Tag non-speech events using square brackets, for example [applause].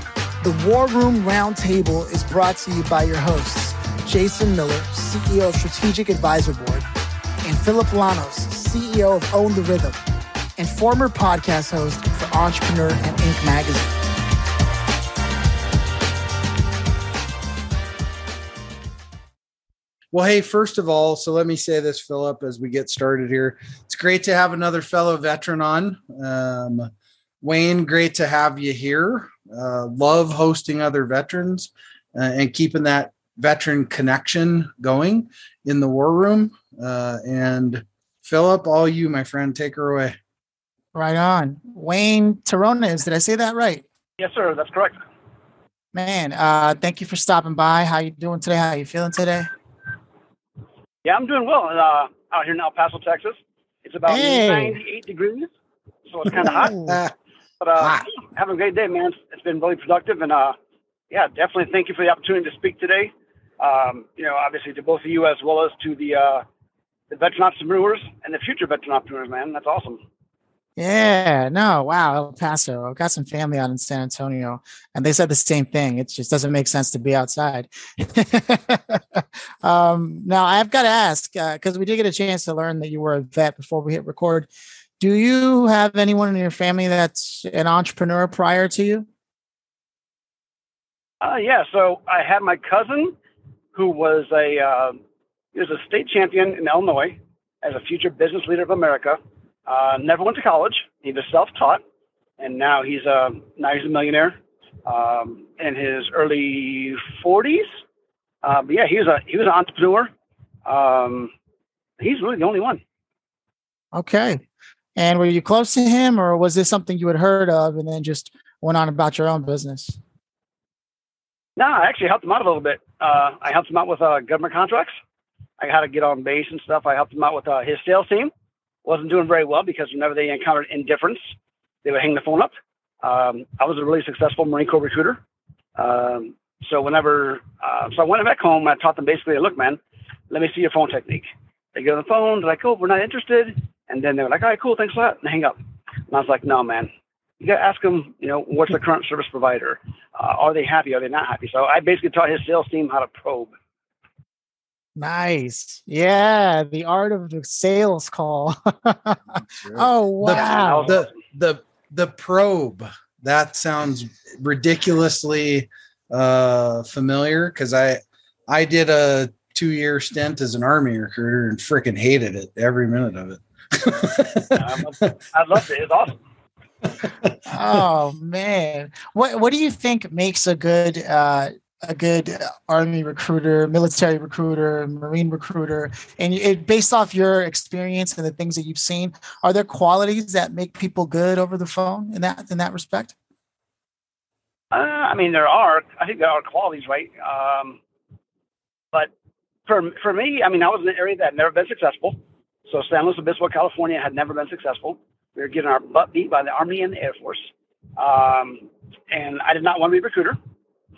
The War Room Roundtable is brought to you by your hosts, Jason Miller, CEO of Strategic Advisor Board, Phillip Lanos, CEO of Own the Rhythm, and former podcast host for Entrepreneur and Inc. magazine. Well, hey, first of all, so let me say this, Philip, as we get started here. It's great to have another fellow veteran on. Um, Wayne, great to have you here. Uh, love hosting other veterans uh, and keeping that veteran connection going in the war room. Uh, and Phillip, all you, my friend, take her away. Right on. Wayne Terronez, did I say that right? Yes, sir. That's correct. Man, uh, thank you for stopping by. How you doing today? How you feeling today? Yeah, I'm doing well. Uh, out here in El Paso, Texas. It's about hey. 98 degrees, so it's kind of hot. [laughs] but uh, hot. having a great day, man. It's been really productive, and uh, yeah, definitely thank you for the opportunity to speak today. Um, you know, obviously to both of you as well as to the uh, the veteran entrepreneurs and the future veteran entrepreneurs, man. That's awesome. Yeah, no, wow, El Paso. I've got some family out in San Antonio, and they said the same thing. It just doesn't make sense to be outside. [laughs] um, now, I've got to ask because uh, we did get a chance to learn that you were a vet before we hit record. Do you have anyone in your family that's an entrepreneur prior to you? Uh, yeah, so I had my cousin who was a uh, he was a state champion in Illinois as a future business leader of America. Uh, never went to college. He was self-taught, and now he's a now he's a millionaire um, in his early 40s. Uh, but yeah, he was a he was an entrepreneur. Um, he's really the only one. Okay. And were you close to him, or was this something you had heard of and then just went on about your own business? No, I actually helped him out a little bit. Uh, I helped him out with uh, government contracts. I had to get on base and stuff. I helped him out with uh, his sales team. Wasn't doing very well because whenever they encountered indifference, they would hang the phone up. Um, I was a really successful Marine Corps recruiter. Um, so whenever, uh, so I went back home. I taught them basically, look, man, let me see your phone technique. They get on the phone. They're like, oh, we're not interested. And then they're like, all right, cool, thanks a lot, and hang up. And I was like, no, man, you got to ask them, you know, what's the current service provider? Uh, are they happy? Are they not happy? So I basically taught his sales team how to probe. Nice. Yeah, the art of the sales call. [laughs] oh wow. The, the the the probe. That sounds ridiculously uh familiar because I I did a two year stint as an army recruiter and freaking hated it every minute of it. I loved it. It's awesome [laughs] oh man, what what do you think makes a good uh, a good army recruiter, military recruiter, marine recruiter, and it, based off your experience and the things that you've seen, are there qualities that make people good over the phone in that in that respect? Uh, I mean, there are. I think there are qualities, right? Um, but for for me, I mean, I was in an area that had never been successful. So San Luis Obispo, California, had never been successful. We were getting our butt beat by the Army and the Air Force. Um, and I did not want to be a recruiter,